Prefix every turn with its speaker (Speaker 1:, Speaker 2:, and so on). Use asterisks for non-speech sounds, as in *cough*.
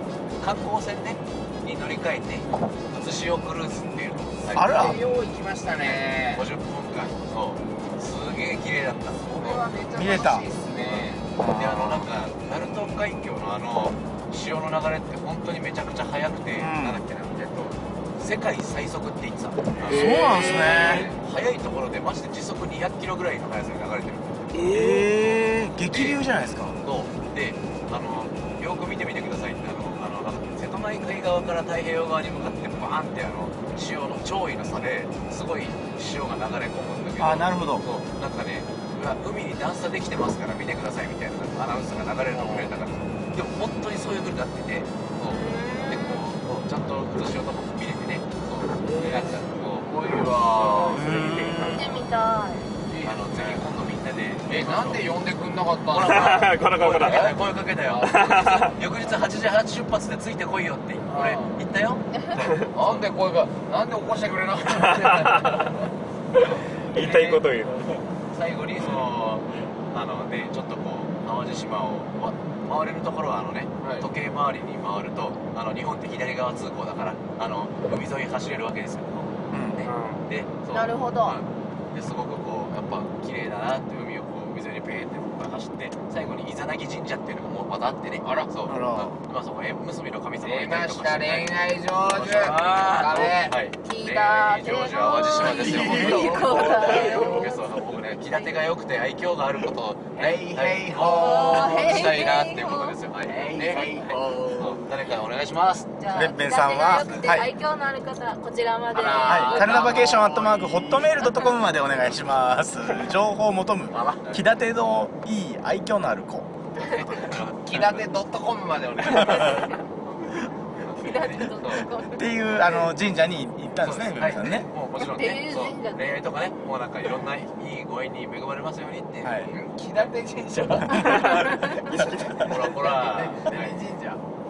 Speaker 1: 観光船ねに乗り換えて渦潮クルーズっていうのをはい
Speaker 2: あら
Speaker 3: よう行きましたね
Speaker 1: 50分間そうすげえ綺麗だった
Speaker 3: これはめっ
Speaker 2: 見
Speaker 3: ち
Speaker 2: れ
Speaker 3: ゃ
Speaker 2: た
Speaker 3: 楽しいっすね
Speaker 1: であのなんか鳴門海峡のあの潮の流れって本当にめちゃくちゃ速くて、
Speaker 2: ん
Speaker 1: なんだっけな、えっと、世界最速って言ってた、
Speaker 2: そうなんですね
Speaker 1: 速いところでマジで時速200キロぐらいの速さで流れてる
Speaker 2: えー、激流じゃないですか
Speaker 1: とであのよく見てみてくださいってあのあのなんか瀬戸内海側から太平洋側に向かってバーンってあの潮の潮位の差ですごい潮が流れ込むんだけど
Speaker 2: あなるほど
Speaker 1: そうなんかねうわ海に段差できてますから見てくださいみたいななんかアナウンスが流れるのもねだからでも本当にそういう風になっててそうでこうこうちゃんと渦潮とかも見れてねそうでなんかこうこういうの
Speaker 3: わ
Speaker 2: うーん
Speaker 4: 見てみた
Speaker 1: あのぜひ今度みんなで
Speaker 3: えなんで
Speaker 1: *laughs*
Speaker 3: 呼んでくんなかった
Speaker 1: ほ
Speaker 3: の
Speaker 1: らほら
Speaker 5: こらこらこら
Speaker 1: *laughs* 声かけたよ翌日8時8出発でついてこいよって俺言ったよ
Speaker 3: *laughs* なんで声がなんで起こしてくれなかったの
Speaker 5: 言いたいことを言う
Speaker 1: 最後にそのあのねちょっとこう淡路島をわ回れるところはあのね、
Speaker 3: はい
Speaker 1: 時計回りに回るとあの日本って左側通行だからあの海沿い走れるわけですよ、ねでそう
Speaker 4: なるほど
Speaker 1: うんですごくこうやっぱ綺麗だなって海をこう海沿いにペーって僕は走って最後にイザナギ神社っていうのがもうまたあってねあらそう
Speaker 2: あら
Speaker 1: うんまあそこ縁結びの神様が
Speaker 3: 出
Speaker 1: いた
Speaker 3: ま
Speaker 1: りと
Speaker 3: し
Speaker 1: か
Speaker 3: た
Speaker 1: し
Speaker 3: 恋
Speaker 1: てね
Speaker 3: 愛成就
Speaker 1: あ
Speaker 3: ダメ
Speaker 1: はい、
Speaker 4: 聞いた
Speaker 1: 上手淡路島ですよ。
Speaker 4: いい
Speaker 1: 本当
Speaker 4: いい子だよ
Speaker 1: 僕そう僕ね、気立てが良くて愛嬌があることを、
Speaker 3: ヘイヘイホ
Speaker 4: ー
Speaker 1: はいしたいなっていうことですよ。はい、
Speaker 3: ヘイ
Speaker 1: ね
Speaker 3: ヘイホー
Speaker 1: そう誰かお願いします。
Speaker 4: じゃあ
Speaker 2: べっぺんさんは
Speaker 4: 気立てが良くて愛嬌のある方、こちらまで、
Speaker 1: は
Speaker 2: はい、カルナバケーションアットマークホットメールドットコムまでお願いします。情報を求む
Speaker 1: あら、
Speaker 2: 気立てのいい愛嬌のある子。
Speaker 3: 気立て .com までお願いします
Speaker 4: 気立てドットコム
Speaker 2: っていうあの神社に行ったんですね、皆さんね。
Speaker 1: もうもちろんね、そう恋愛とかね、もうなんかいろんないいご縁に恵まれますようにっていう。
Speaker 2: はい
Speaker 3: 気立て神社
Speaker 1: ほらほら、はい
Speaker 3: 何神社